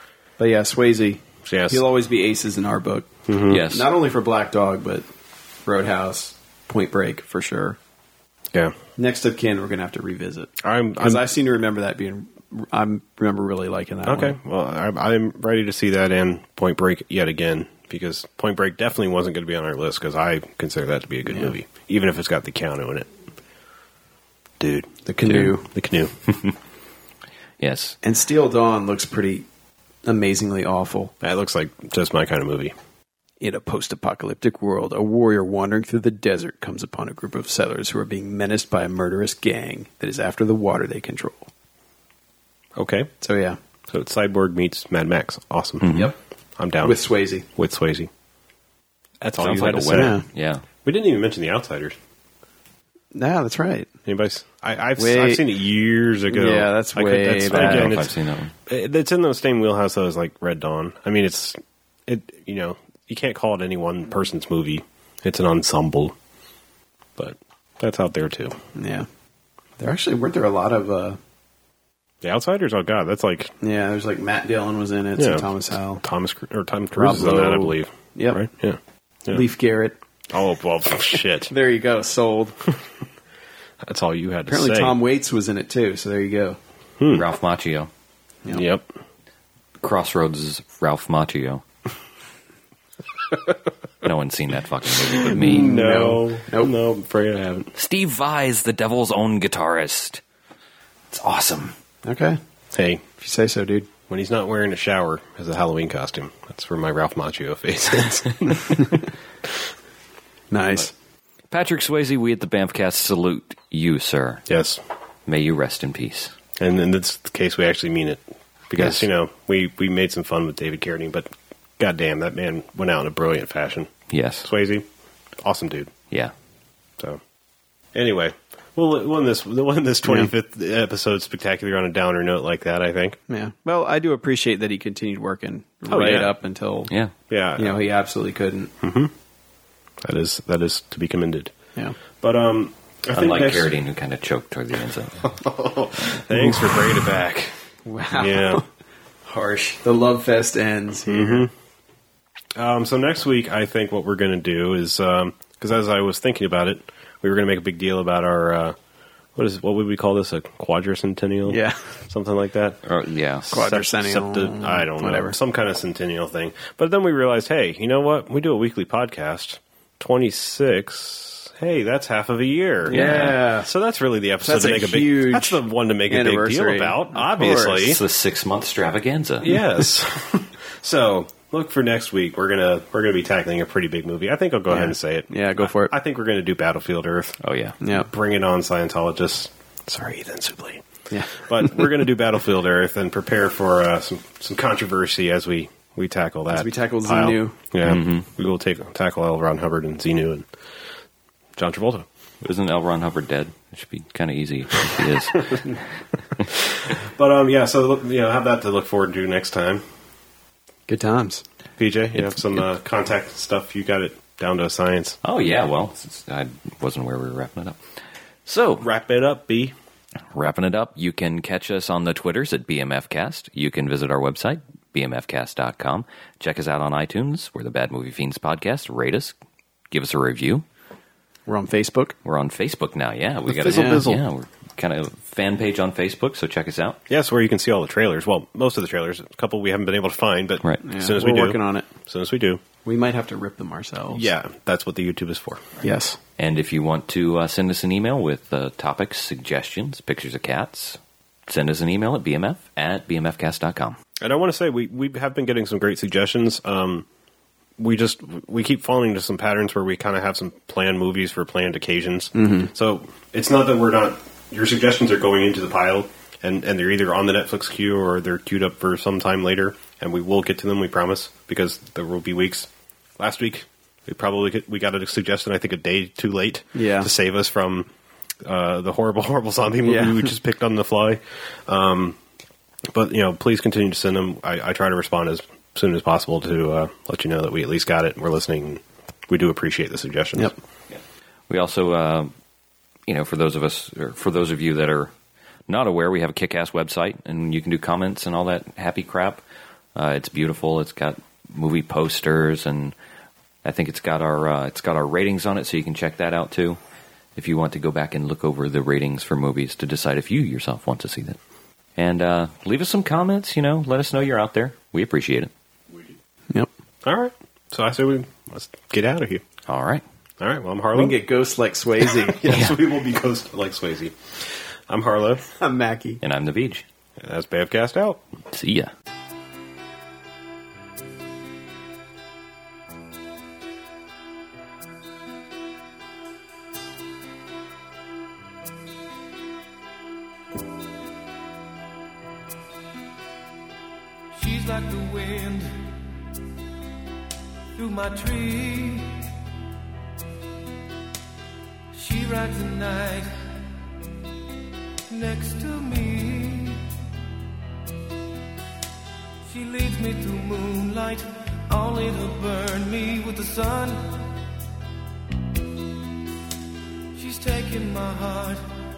But yeah, Swayze. Yes. Mm-hmm. He'll always be aces in our book. Yes. Not only for Black Dog, but Roadhouse, Point Break, for sure. Yeah. Next of kin, we're going to have to revisit. I'm. Because I'm I seem to remember that being. I remember really liking that okay. one. Well, I'm, I'm ready to see that and Point Break yet again because Point Break definitely wasn't going to be on our list because I consider that to be a good movie, even if it's got the Keanu in it. Dude, The Canoe. the canoe. Yes. And Steel Dawn looks pretty amazingly awful. that looks like just my kind of movie. In a post apocalyptic world, a warrior wandering through the desert comes upon a group of settlers who are being menaced by a murderous gang that is after the water they control. Okay. So, yeah. So it's Cyborg meets Mad Max. Awesome. Yep. I'm down Mm-hmm. With Swayze. with Swayze. Oh. That's all Sounds you had like to a say. winner. Yeah. Yeah. We didn't even mention The Outsiders. Yeah, that's right. Anybody? s- I, have Wait. I've seen it years ago. Yeah, that's I could- way I back. don't again, know if it's- I've seen that one. It- It's in the same wheelhouse though as like Red Dawn. I mean, it's it. You know, you can't call it any one person's movie. It's an ensemble, but that's out there too. Yeah. There actually weren't there a lot of. uh The Outsiders. Oh God, that's like Yeah, there's like Matt Dillon was in it, Yeah. so Thomas Howell, Thomas Cru- or Tom Cruise Rob is on that, I Lowe. believe. Yep. Right. Yeah. Yeah. Leaf Garrett. Oh well, shit. There you go, sold. That's all you had to Apparently, say. Tom Waits was in it too, so there you go. Hmm. Ralph Macchio. Yep. Yep. Crossroads is Ralph Macchio. no one's seen that fucking movie but me. No. Nope. No. I'm afraid I haven't. Steve Vai's the devil's own guitarist. It's awesome. Okay, Hey, if you say so, dude. When he's not wearing a shower as a Halloween costume, that's where my Ralph Macchio face is. Nice. Patrick Swayze, we at the Banffcast salute you, sir. yes, May you rest in peace. and in this case, we actually mean it because Yes. you know we we made some fun with David Carradine, but goddamn, that man went out in a brilliant fashion. Yes. Swayze, awesome dude. Yeah. So anyway, we'll we'll end this we'll end this twenty fifth episode spectacular on a downer note like that. I think. Yeah. Well, I do appreciate that he continued working Oh, right yeah. up until Yeah. Yeah, you know he absolutely couldn't. that is that is to be commended. Yeah. But um, I think Unlike next- Carradine, who kind of choked toward the end zone. Thanks for bringing it back. Wow. Yeah. Mm-hmm. Harsh. The love fest ends. Um, so next week, I think what we're going to do is because as I was thinking about it, we were going to make a big deal about our uh, what is what would we call this a quadricentennial? Yeah. something like that. Or, yeah. Quadricennial, Septi- I don't know, whatever. some kind of centennial thing. But then we realized, hey, you know what? We do a weekly podcast. Twenty six. Hey, that's half of a year. Yeah. So that's really the episode That's to a make a, big. huge That's the one to make a big deal anniversary. about. Of Obviously, It's the six month extravaganza. Yes. so look for next week. We're gonna we're gonna be tackling a pretty big movie. I think I'll go ahead and say it. Yeah, go for it. I think we're gonna do Battlefield Earth. Oh, yeah. Yeah. Bring it on, Scientologists. Sorry, Ethan Sibley. Yeah. But we're going to do Battlefield Earth and prepare for uh, some some controversy as we we tackle that. As we tackle pile. Xenu. Mm-hmm. Yeah, we will take tackle L. Ron Hubbard and Xenu and John Travolta. Isn't L. Ron Hubbard dead? It should be kind of easy. If he is. But um, yeah, so look- you know, have that to look forward to next time. Good times. PJ, you have some uh, contact stuff. You got it down to a science. oh yeah, well, since I wasn't aware we were wrapping it up. So Wrap it up, B. Wrapping it up, you can catch us on the Twitters at BMFcast. You can visit our website, bmfcast.com. Check us out on iTunes. We're the Bad Movie Fiends podcast. Rate us, give us a review. We're on Facebook. We're on Facebook now. Yeah, we The got fizzle yeah, bizzle. Yeah, we're kind of fan page on Facebook, so check us out. Yes, where you can see all the trailers. Well, most of the trailers. A couple we haven't been able to find, but Right. as Yeah, soon as we're we do, working on it. As soon as we do, We might have to rip them ourselves. yeah, that's what the YouTube is for. Yes. And if you want to uh, send us an email with uh, topics, suggestions, pictures of cats, send us an email at bmf at bmfcast.com. And I want to say we we have been getting some great suggestions. Um, we just we keep falling into some patterns where we kind of have some planned movies for planned occasions. Mm-hmm. So it's not that we're not your suggestions are going into the pile and and they're either on the Netflix queue or they're queued up for some time later, and we will get to them. We promise because there will be weeks. Last week we probably get, we got a suggestion I think a day too late Yeah. to save us from. Uh, the horrible, horrible zombie movie Yeah. we just picked on the fly but you know, please continue to send them. I, I try to respond as soon as possible to uh, let you know that we at least got it. and We're listening. We do appreciate the suggestions. Yep. We also, uh, you know, for those of us, or for those of you that are not aware, we have a kick-ass website, and you can do comments and all that happy crap. Uh, it's beautiful. It's got movie posters, and I think it's got our uh, it's got our ratings on it, so you can check that out too. If you want to go back and look over the ratings for movies to decide if you yourself want to see them, and uh, leave us some comments. You know, let us know you're out there. We appreciate it. Yep. All right. So I say we let's get out of here. All right. All right. Well, I'm We Harlow. can get ghosts like Swayze. yes, we will be ghost like Swayze. I'm Harlow. I'm Mackie. And I'm the Beach. And that's Bavcast out. See ya. She's like the wind through my tree. She rides the night next to me. She leads me through moonlight, only to burn me with the sun. She's taken my heart,